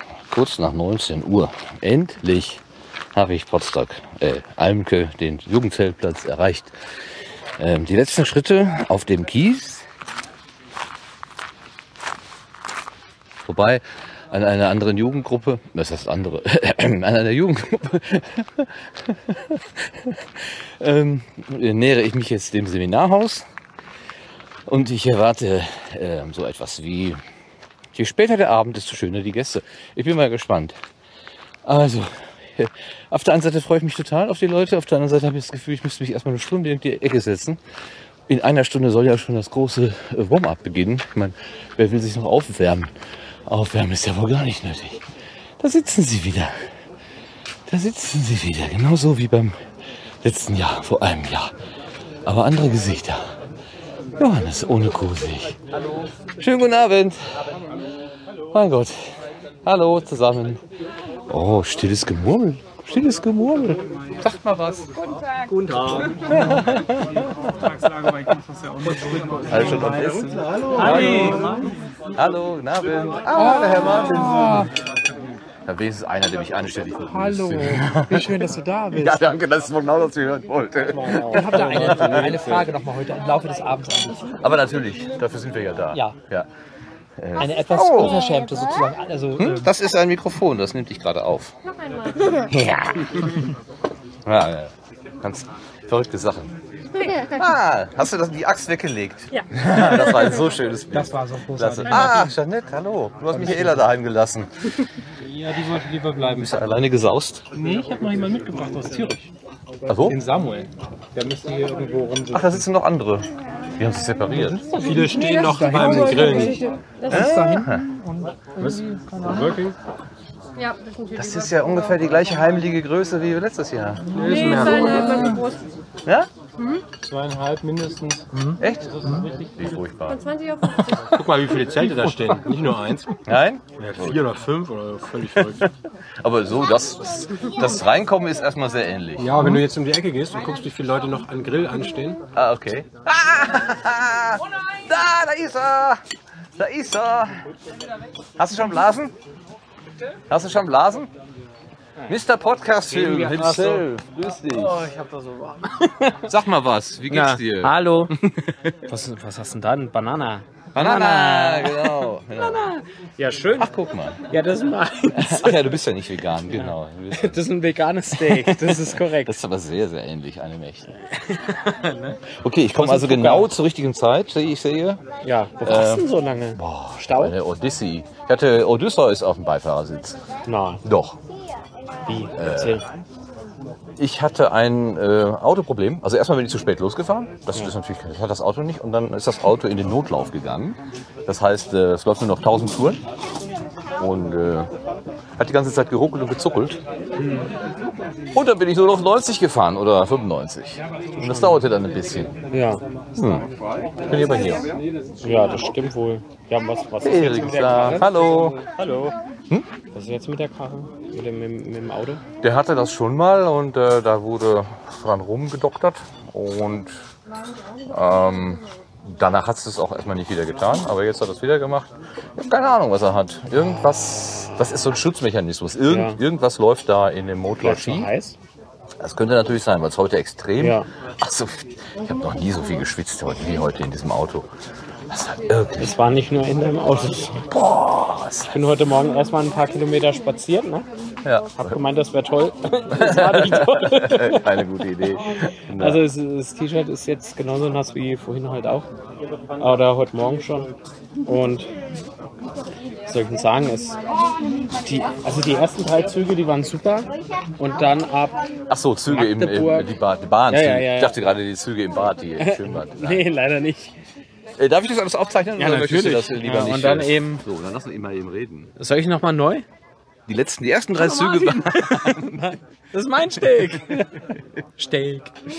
kurz nach 19 Uhr, endlich habe ich Potsdam, äh, Almke, den Jugendzeltplatz erreicht. Ähm, die letzten Schritte auf dem Kies. Vorbei an einer anderen Jugendgruppe, das heißt andere, an einer Jugendgruppe, ähm, nähere ich mich jetzt dem Seminarhaus und ich erwarte ähm, so etwas wie, je später der Abend, desto schöner die Gäste. Ich bin mal gespannt. Also, auf der einen Seite freue ich mich total auf die Leute, auf der anderen Seite habe ich das Gefühl, ich müsste mich erstmal eine Stunde in die Ecke setzen. In einer Stunde soll ja schon das große äh, Warm-up beginnen. Ich meine, wer will sich noch aufwärmen? Aufwärmen ist ja wohl gar nicht nötig. Da sitzen sie wieder. Da sitzen sie wieder. Genauso wie beim letzten Jahr, vor einem Jahr. Aber andere Gesichter. Johannes ohne Kosig. Schönen guten Abend. Mein Gott. Hallo zusammen. Oh, stilles Gemurmel. Stilles Gemurmel. Sagt mal was. Auftragslage bei Kunst, was ja auch nicht so gut ist. Alles schon auf Essen. Hallo. Hallo, guten Abend. Ah, der Herr Martinsen. Da wenigstens einer, der mich anständig begrüßt. Hallo, wie schön, dass du da bist. Ja, danke, das ist genau das, was ich hören wollte. Ich habe da Oh. eine, eine Frage nochmal heute im Laufe des Abends an dich. Aber natürlich, dafür sind wir ja da. Ja. ja. Eine etwas Oh. unverschämte sozusagen. Also, Hm? ähm, Das ist ein Mikrofon, das nimmt dich gerade auf. Ja. ja, ja. Ganz verrückte Sachen. Ah, hast du das, die Axt weggelegt? Ja. das war ein so schönes Bild. das war so Klasse. großartig. Ah, Janette, hallo. Du hast Michaela daheim gelassen. Ja, die sollte lieber bleiben. Bist du alleine gesaust? Nee, ich habe noch jemanden mitgebracht aus Zürich. Ach so? Den Samuel. Der müsste hier irgendwo Ach, rumsitzen. da sitzen noch andere. Die haben sich separiert. Viele stehen noch beim Grillen. Wirklich? Ja, das ist natürlich. Das ist ja ungefähr die gleiche heimelige Größe wie letztes Jahr. nee, seine, meine Brust. Ja? Zweieinhalb mindestens. Echt? Wie furchtbar. 20 auf 50. Guck mal, wie viele Zelte da stehen. Nicht nur eins. Nein? Vier oder fünf oder völlig verrückt. Aber so, das, das Reinkommen ist erstmal sehr ähnlich. Ja, wenn du jetzt um die Ecke gehst und guckst, wie viele Leute noch an Grill anstehen. Ah, okay. Ah, da, da ist er! Da ist er! Hast du schon Blasen? Hast du schon Blasen? Mr. Podcast-Film himself, grüß dich. Ich hab da so warm. Sag mal was, wie geht's dir? Hallo. was, was hast du denn da? Eine Banana. Banana, genau. Banana. Ja, schön. Ach, guck mal. Ja, das ist mein. Ach ja, du bist ja nicht vegan, genau. Du bist ja- Das ist ein veganes Steak. Das ist korrekt. Das ist aber sehr, sehr ähnlich einem echten. Okay, ich komme also genau zur richtigen Zeit, wie ich sehe. Ja, wo warst du denn so lange? äh, Boah, Stau? Eine Odyssee. Ich hatte Odysseus auf dem Beifahrersitz. Na, Doch. wie? Erzähl. Ich hatte ein äh, Autoproblem. Also erstmal bin ich zu spät losgefahren. Das ist natürlich, das hat das Auto nicht. Und dann ist das Auto in den Notlauf gegangen. Das heißt, äh, es läuft nur noch 1000 Touren. Und äh, hat die ganze Zeit geruckelt und gezuckelt. Und dann bin ich nur noch 90 gefahren oder 95. Und das dauerte dann ein bisschen. Ja. Hm. Bin ich aber hier. ja, das stimmt wohl. Ja, was, was ist jetzt Erik mit ist der da. Karre? Hallo. Hallo. Was ist jetzt mit der Karre? Mit dem, mit, mit dem Auto? Der hatte das schon mal und äh, da wurde dran rumgedoktert und ähm, danach hat es das auch erstmal nicht wieder getan, aber jetzt hat er es wieder gemacht. Ich habe keine Ahnung, was er hat. Irgendwas, das ist so ein Schutzmechanismus. Irgend, Ja. Irgendwas läuft da in dem Motor Bleibst du schief. heiß? Das könnte natürlich sein, weil es heute extrem. Ja. Also, ich habe noch nie so viel geschwitzt heute wie heute in diesem Auto. Das war irgendwie. Das war nicht nur in dem Auto. Boah, was- Ich bin heute Morgen erstmal ein paar Kilometer spaziert, ne? ja. Hab gemeint, das wäre toll. Das war nicht toll. Keine gute Idee. Na. Also es, das T-Shirt ist jetzt genauso nass wie vorhin halt auch. Oder heute Morgen schon. Und was soll ich denn sagen, es, die, also die ersten drei Züge, die waren super. Und dann ab, Ach so, Züge im, im Magdeburg. die Bahn. Die Bahn Ja, Züge. ja, ja, Ich ja. dachte gerade die Züge im Bad, die im Schwimmbad. nee, leider nicht. Äh, darf ich das alles aufzeichnen? Ja, oder möchtest natürlich. Du das lieber Ja, nicht und dann äh, eben- So, dann lassen wir ihn mal eben reden. Soll ich nochmal neu? Die letzten, die ersten drei Züge waren. Das ist mein Steak. Steak.